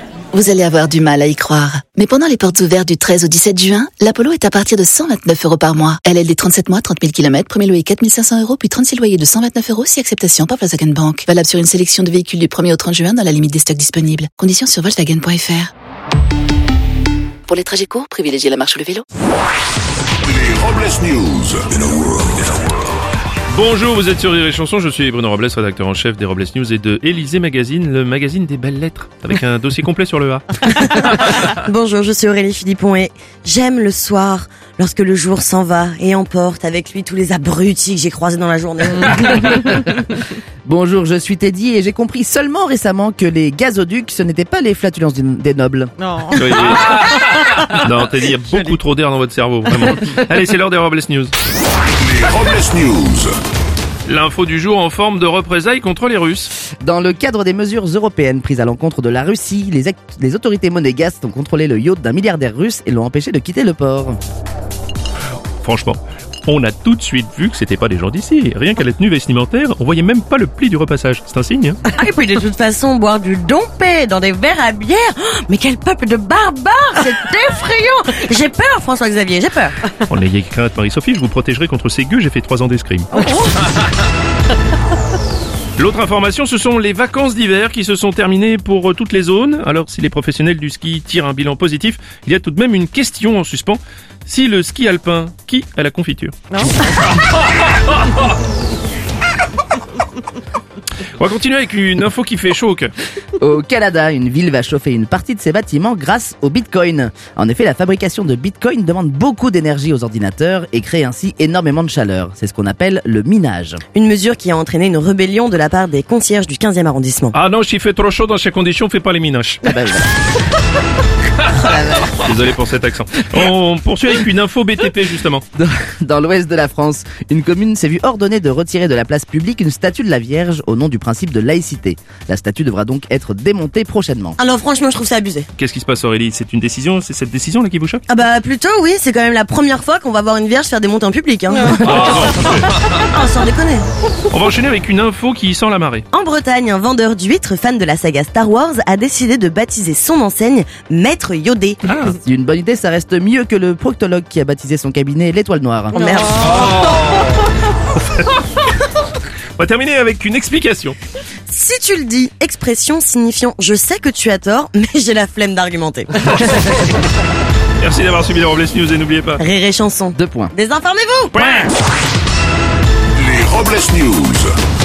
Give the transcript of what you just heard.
Vous allez avoir du mal à y croire. Mais pendant les portes ouvertes du 13 au 17 juin, l'Apollo est à partir de 129 euros par mois. LLD 37 mois, 30 000 km, premier loyer 4500 euros, puis 36 loyers de 129 euros si acceptation par Volkswagen Bank. Valable sur une sélection de véhicules du 1er au 30 juin dans la limite des stocks disponibles. Conditions sur Volkswagen.fr. Pour les trajets courts, privilégiez la marche ou le vélo. Les Robles News. Bonjour, vous êtes sur Rire et Chanson, je suis Bruno Robles, rédacteur en chef des Robles News et de Élysée Magazine, le magazine des belles lettres, avec un dossier complet sur le A. Bonjour, je suis Aurélie Philippon et j'aime le soir lorsque le jour s'en va et emporte avec lui tous les abrutis que j'ai croisés dans la journée. Bonjour, je suis Teddy et j'ai compris seulement récemment que les gazoducs, ce n'étaient pas les flatulences du- des nobles. Oui, oui. Non, t'as dit, il y a beaucoup trop d'air dans votre cerveau, vraiment. Allez, c'est l'heure des Robles News. Les Robles News. L'info du jour en forme de représailles contre les Russes. Dans le cadre des mesures européennes prises à l'encontre de la Russie, les, act- les autorités monégasques ont contrôlé le yacht d'un milliardaire russe et l'ont empêché de quitter le port. Franchement. On a tout de suite vu que c'était pas des gens d'ici. Rien qu'à la tenue vestimentaire, on voyait même pas le pli du repassage. C'est un signe. hein. Ah, et puis de toute façon, boire du dompé dans des verres à bière, oh, mais quel peuple de barbares, c'est effrayant J'ai peur, François-Xavier, j'ai peur. En ayez crainte, Marie-Sophie, je vous protégerai contre ces gueux, j'ai fait trois ans d'escrime. L'autre information, ce sont les vacances d'hiver qui se sont terminées pour euh, toutes les zones. Alors, si les professionnels du ski tirent un bilan positif, il y a tout de même une question en suspens. Si le ski alpin, qui a la confiture On va continuer avec une info qui fait chaud au cœur. Au Canada, une ville va chauffer une partie de ses bâtiments grâce au Bitcoin. En effet, la fabrication de Bitcoin demande beaucoup d'énergie aux ordinateurs et crée ainsi énormément de chaleur. C'est ce qu'on appelle le minage. Une mesure qui a entraîné une rébellion de la part des concierges du 15e arrondissement. Ah non, s'il fait trop chaud dans ces conditions, fais pas les minaches. Ah bah oui. Désolé pour cet accent. On poursuit avec une info BTP justement. Dans- Dans l'ouest de la France, une commune s'est vue ordonner de retirer de la place publique une statue de la Vierge au nom du principe de laïcité. La statue devra donc être démontée prochainement. Alors franchement, je trouve ça abusé. Qu'est-ce qui se passe Aurélie C'est une décision C'est cette décision là qui vous choque Ah bah plutôt oui, c'est quand même la première fois qu'on va voir une vierge faire des montées en public. Hein. Ah, sans déconner. On va enchaîner avec une info qui sent la marée. En Bretagne, un vendeur d'huîtres fan de la saga Star Wars a décidé de baptiser son enseigne Maître Yodé. Une bonne idée, ça reste mieux que le proctologue qui a baptisé son cabinet l'étoile noire. Oh merde. On va terminer avec une explication. Si tu le dis, expression signifiant je sais que tu as tort, mais j'ai la flemme d'argumenter. Merci d'avoir suivi les Robles News et n'oubliez pas. Rire et chanson. Deux points. Désinformez-vous Les Robles News.